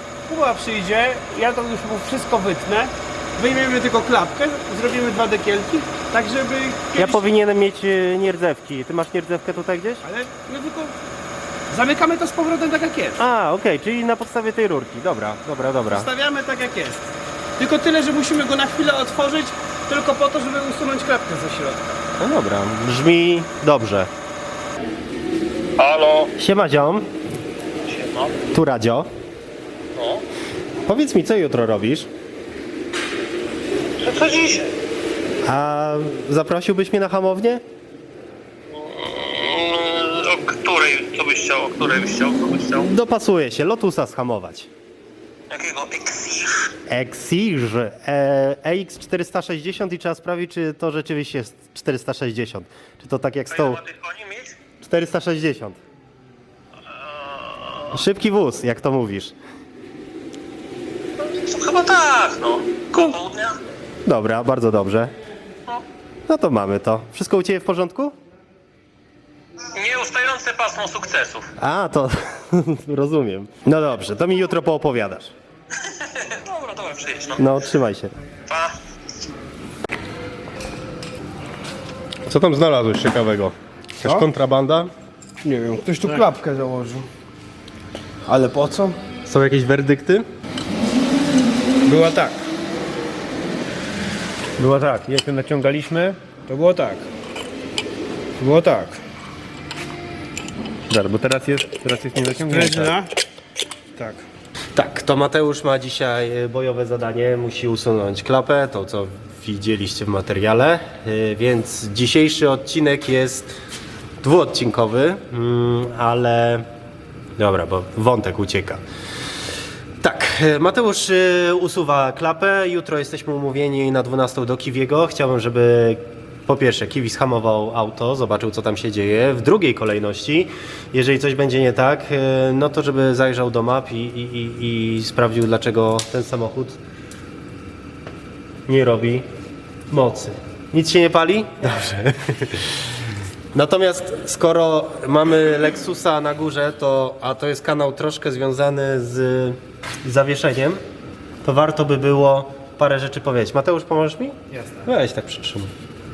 Kuba przyjdzie, ja to już mu wszystko wytnę. Wyjmiemy tylko klapkę, zrobimy dwa dekielki, tak żeby Ja kiedyś... powinienem mieć y, nierdzewki. Ty masz nierdzewkę tutaj gdzieś? Ale my tylko zamykamy to z powrotem tak jak jest. A, okej, czyli na podstawie tej rurki. Dobra, dobra, dobra. Stawiamy tak jak jest. Tylko tyle, że musimy go na chwilę otworzyć, tylko po to, żeby usunąć klapkę ze środka. No dobra, brzmi dobrze. Halo, Siema ziom, siema. tu Radio. No. Powiedz mi, co jutro robisz? Co, co dziś? A zaprosiłbyś mnie na hamownię? Mm, o której, co byś chciał, o której byś chciał, co byś chciał? Dopasuje się, Lotusa schamować. Jakiego Exige? Exige e, EX460 i trzeba sprawdzić, czy to rzeczywiście jest 460. Czy to tak jak z A ile tą ma tych koni mieć? 460. Szybki wóz, jak to mówisz. To chyba tak, no. Koło południa? Dobra, bardzo dobrze. No. No to mamy to. Wszystko u Ciebie w porządku? Nieustające pasmo sukcesów. A, to rozumiem. No dobrze, to mi jutro poopowiadasz. Dobra, dobra, przyjedź, no. No, trzymaj się. Pa. Co tam znalazłeś ciekawego? Jakaś kontrabanda? Nie wiem, ktoś tu klapkę założył. Ale po co? Są jakieś werdykty? Była tak. Było tak, jak ją naciągaliśmy, To było tak. To było tak. Zaraz, bo teraz jest, teraz jest niezaciągnięta. Sprężyna. Tak. Tak, to Mateusz ma dzisiaj e, bojowe zadanie, musi usunąć klapę, to co widzieliście w materiale, e, więc dzisiejszy odcinek jest dwuodcinkowy, mm, ale dobra, bo wątek ucieka. Mateusz e, usuwa klapę, jutro jesteśmy umówieni na 12 do Kiwiego, chciałbym, żeby po pierwsze Kiwi schamował auto, zobaczył co tam się dzieje, w drugiej kolejności, jeżeli coś będzie nie tak, e, no to żeby zajrzał do map i, i, i, i sprawdził dlaczego ten samochód nie robi mocy. Nic się nie pali? Dobrze. Natomiast skoro mamy Lexusa na górze, to, a to jest kanał troszkę związany z zawieszeniem, to warto by było parę rzeczy powiedzieć. Mateusz, pomożesz mi? Jasne. Weź tak przytrzymaj.